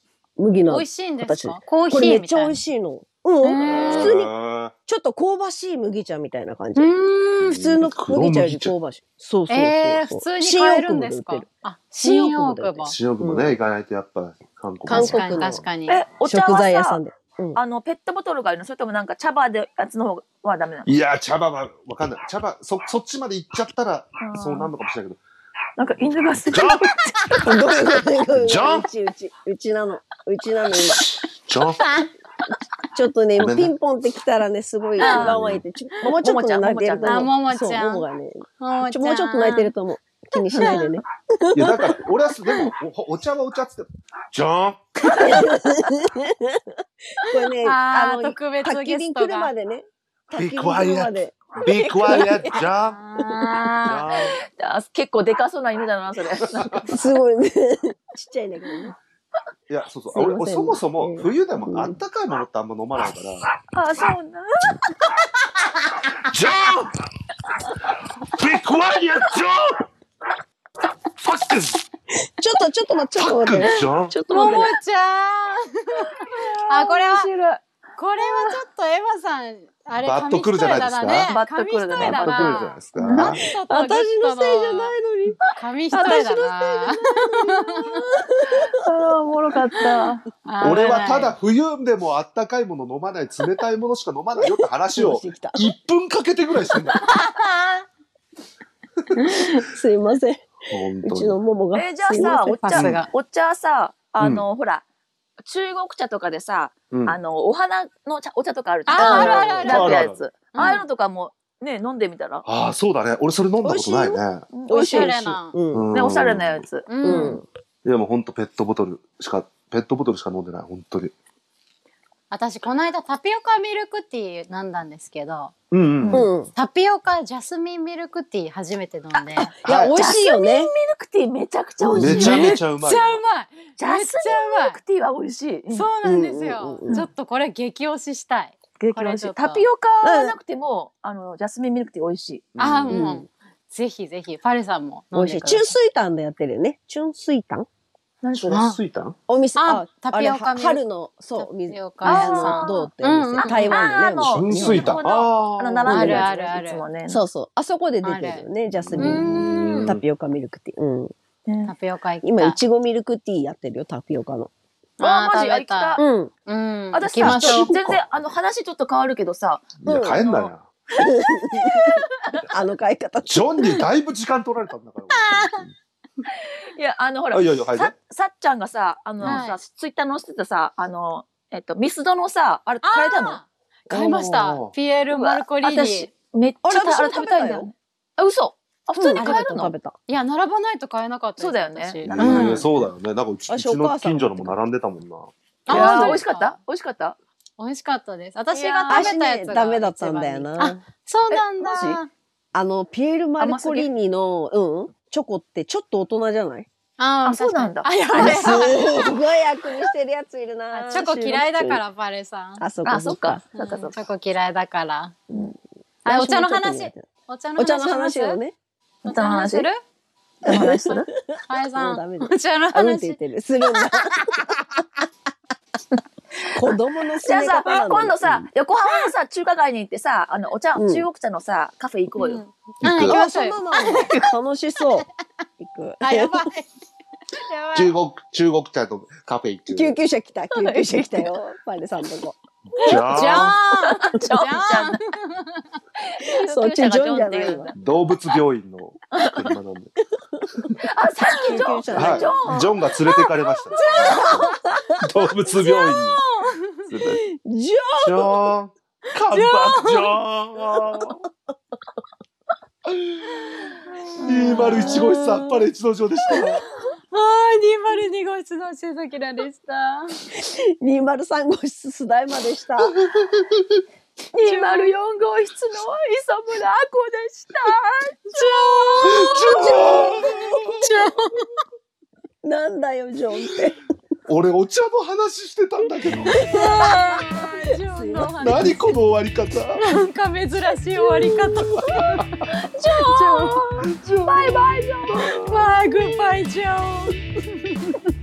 麦美の味。しいんですか私コーヒこれめーっみちゃたい美な味。しいの。うん。へー普通にへーちょっと香ばしい麦茶みたいな感じ。うーん。普通の麦茶より香ばしい。そうそうそうそう。えー、普通に買えるんです新大久保で売ってる新大久保かあ、新大久保。新大久保ね、行かないとやっぱ、韓国韓確国かに確かに。え、お茶食は材屋ささん、で。あの、ペットボトルがいいのそれともなんか茶葉でやつの方はダメなのいやー、茶葉はわかんない。茶葉、そ、そっちまで行っちゃったら、そうなるのかもしれないけなんか犬がすごいジャンどういうことどういうことジャンうちうち、うちなの。うちなの今。ど。ちょ、ちょっとね、ごめ今んねピンポンって来たらね、すごいワンワンいて、ちょもうちょっと泣いてると思う。ももちゃそんうあももももがね、もちょもうちょっと泣いてる。と思う。気にしないでね。いや、だから、俺はす、でも、おお茶はお茶っつって、じゃんこれね、ああーの、特別焚きゲ火ス来トるがま。でね。焚き Be 火来るまで。 Be quiet, じゃんじあーゃん あ結構でかそうな犬だな、それ。すごいね。ち っちゃいんだけどね。いや、そうそう。すいま俺、せん俺そもそもう、ん冬でもあったかいものってあんま飲まないから、あ、そうな。じゃん Be quiet, じゃん Fucking, ちょっと、ちょっと待って、ちょっと待ってね。じゃんちょっともも待ってね。ちゃん。あ、これは面、白いこれはちょっとエヴァさん、あれ、バッとくるじゃないですかバッとくるだねね。バッとくるじゃないですかな。んと。私のせいじゃないいのに。紙一重だな。あーおもろかった。あー俺はただ、冬でもあったかいもの飲まない、冷たいものしか飲まないよって話 を、してきた1分かけてぐらいしてんだよ。すいません。本う当ちに。のももが。 え、じゃあさ、おパス茶が、お茶さ、あの、ほら、中国茶とかでさ、うんあの、お花の茶お茶とかあるじゃん。あーあるあるあるラテやつ。うんああいうのとかも、ね、飲んでみたら。ああ、そうだね。俺それ飲んだことないね。美味しい。おし美ゃ味れしいなうん。うんね、おしゃれなやつ。う。うんん。いやもうほんとペットボトルしか、ペットボトルしか飲んでない、本当に。私この間タピオカミルクティー飲んだんですけどうんうん。うん。いタピオカジャスミンミルクティー初めて 飲んではや、い美味しいよミね。ルクティーめちゃくちゃ美味しい。めちゃめちゃうめまっいち。ゃうまいジャスミンミルクティーは美味しい。うんそうなんですよ、うんうんうんちょっとこれ激推ししたい、激これ美味ちしい。ょっとタピオカはなくても、あの、ジャスミンミルクティー美味しい。ああうんもう、うんぜひぜひパレさんも美飲ん味しでい。くださ中い水炭でやってるよね。中水炭何それあ、すいたんお店、あタピオカあれはミルク春の、そう、タ水ピオカあ屋あさの、ーんどうってお店うんうん台湾あのーね。もうすいたん。なるほどあああの、並んでるやあつるねあるあるいつもね。そうそう。あそこで出てるよね、ジャスミうン。ーうんんタピオカミルクティー。うん。ねタピオカ行きたい今、いちごミルクティーやってるよ、タピオカの。あーあーマジ食べた行きうん。うん行私きさ、ましょうう全然、あの、話ちょっと変わるけどさ、いや、帰んなよ。あの買い方。ジョンにだいぶ時間取られたんだから。いや、あの、ほら あ、い、やいや、はい。ささっちゃんがさ、あの、はいさ、ツイッター載せてたさ、あの、えっと、ミスドのさ、あれあー買えたの買いましたおーピエール・マルコリーニ私、めっちゃあれ私あもれ食べたいんだよね。あ、嘘。あ、普通に買えるの、食べた。いや並ばないと買えなかったですそうだよね私えなんかうんーそうだよね。なんかうちう私ちおの母さん近所のも並んでたもんな。あいやー本当美で味しすかかった美味しかった美味しかったです私いやーが食べたや私ねつがダメだったんだよ一番人気な。そうなんえマだあの、ピエール・マルコリーニの、うん、チョコってちょっと大人じゃないあーあそうなんだ確かにあやす ばいごい悪にしてるやついるな。 チョコ嫌いだからパレさんあ、そっか。あ、そっか。。そっかそうんっチか。ョコ嫌いだからうんあお茶の私話もちょっと苦手お茶のお茶の話話しますをね。お茶の話するお話しするパレさもうんダメだお茶のあ、うんって言っ話てる。するんだ。子供のじ進ゃあめさ、方なんだ今度さ、、横浜のさ、中華街に行ってさ、あの、お茶、うん中国茶のさ、カフェ行こううよ。んあ行きうんまあ、しょそうんよなのあるの楽しそう。行 く。あやばいやばい中国、中国茶とカフェ行ってる。救急車来た。救急車来たよ。パレさんのとこ。じゃ じゃあ、ーんじゃあん そう中華ジョ街ンじがジョンゃないって言うわんだ動物病院の車なんで。あ、さっきジョ救ン急車はのいとこ。。ジョンが連れてかれました。動物病院に。ジジョン。カンパジョン。201号室さっぱり一度上でした。はい、202号室の静らで した。ョン203号室須大までした。 204号室の磯村あこでした。ジョンなんだよ、ジョンって。俺お茶の話してたんだけど。ジョンの話何この終わり方。なんか珍しい終わり 方。ジョンバイバイジョンバイグッバイジョン。